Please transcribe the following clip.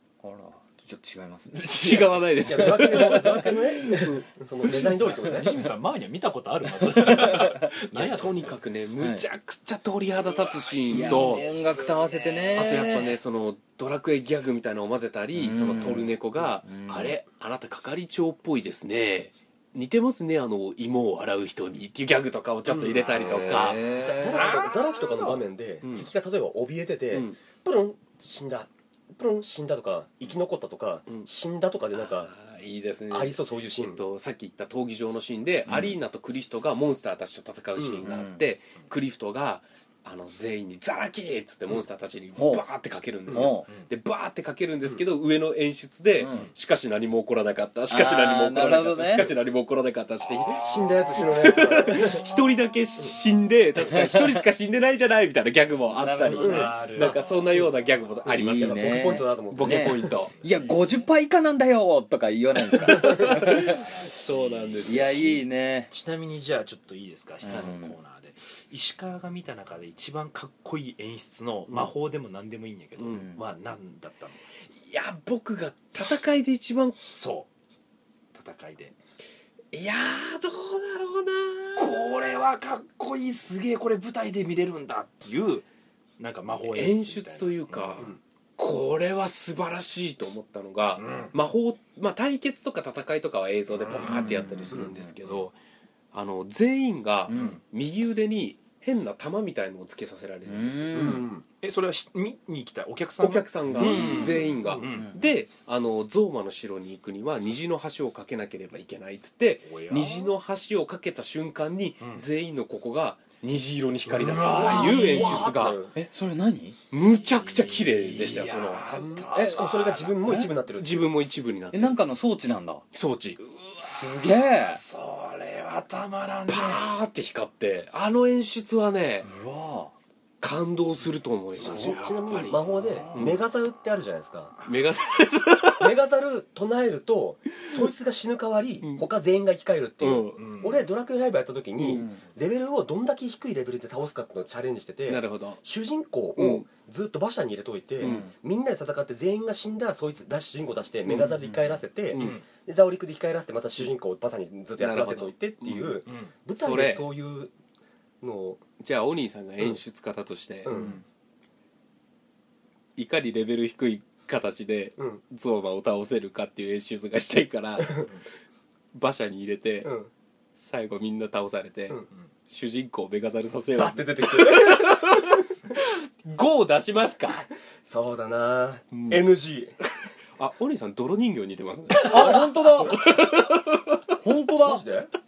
あらちょっと違いますね 違わないでいやすドラクエのドラクエのねそのデザイン通りってこと ね西水さんマーニャ見たことあるまずいやとにかくねむちゃくちゃ鳥肌立つシーンと音楽と合わせてねあとやっぱねそのドラクエギャグみたいなのを混ぜたりうんそのトルネコがう「んあれあなた係長っぽいですね似てますねあの芋を洗う人に」っていうギャグとかをちょっと入れたりとかへザーザラキとかザラキとかの場面でうん敵が例えば怯えてて、うんプルン死んだプルン死んだとか生き残ったとか、うん死んだとかでなんかあーいいですねありそうそういうシえーっン、と、さっき言った闘技場のシーンで、アリーナとクリフトがモンスターたちと戦うシーンがあって、クリフトが「あの全員に「ザラキー!」っつってモンスターたちにバうんーってかけるんですよもでバーってかけるんですけど上の演出でうん「しかし何も起こらなかった」「しかし何も起こあーならるほなどかった」「ねしかし何も起こらなかった」って死んだやつ死なないやつだね一人だけ死んで確かに一人しか死んでないじゃないみたいなギャグもあったりなるほどあるなんかそんなようなギャグもありましたいい僕ねポイントだと思ってボケポイント、いや50杯以下なんだよとか言わないんですかそうなんですいやいいねちなみにじゃあちょっといいですか質問コーナーで、石川が見た中で一番かっこいい演出の魔法でも何でもいいんやけど、うんまあ何だったのいや僕が戦いで一番そう戦いでいやーどうだろうなこれはかっこいいすげえこれ舞台で見れるんだっていうなんか魔法演演出みたいな出というか、んこれは素晴らしいと思ったのが、うん魔法、まあ、対決とか戦いとかは映像でバーってやったりするんですけど、あの全員がうん右腕に変な玉みたいのをつけさせられるうんですよ、んえそれはし見に来たお客さんお客さんが、うん全員が、うんであのゾウマの城に行くには虹の橋を架けなければいけないっつっておや虹の橋を架けた瞬間に、うん全員のここが虹色に光り出すうっわていう演出がうんえそれ何むちゃくちゃ綺麗でしたよいやそのーえしかもそれが自分も一部になってる自分も一部になってえなんかの装置なんだ装置すげえそれはたまらんねバーって光ってあの演出はねうわ感動すると思いますそようちなみやっぱにり魔法でうんメガザルってあるじゃないですか、メガサメガザル唱えるとそいつが死ぬ代わりうん他全員が生き返るっていう、うん俺ドラクエ5やった時に、うんレベルをどんだけ低いレベルで倒すかっていうのをチャレンジしててなるほど主人公うをんずっと馬車に入れといて、うんみんなで戦って全員が死んだらそいつ出し主人公出してメガザルで生き返らせて、うんうんでザオリクで生き返らせてまた主人公を馬車にずっと休ませておいてっていう、なるうん舞台でそれそういうのをじゃあオニーさんが演出方として、うんいかにレベル低い形でうんゾーマを倒せるかっていう演出がしたいから馬車に入れて、うん最後みんな倒されて、うん主人公をメガザルさせよバッてう出てきて5を出しますか そうだな、うん NG あオニーさん泥人形似てますねあ本当 だ本当マだジで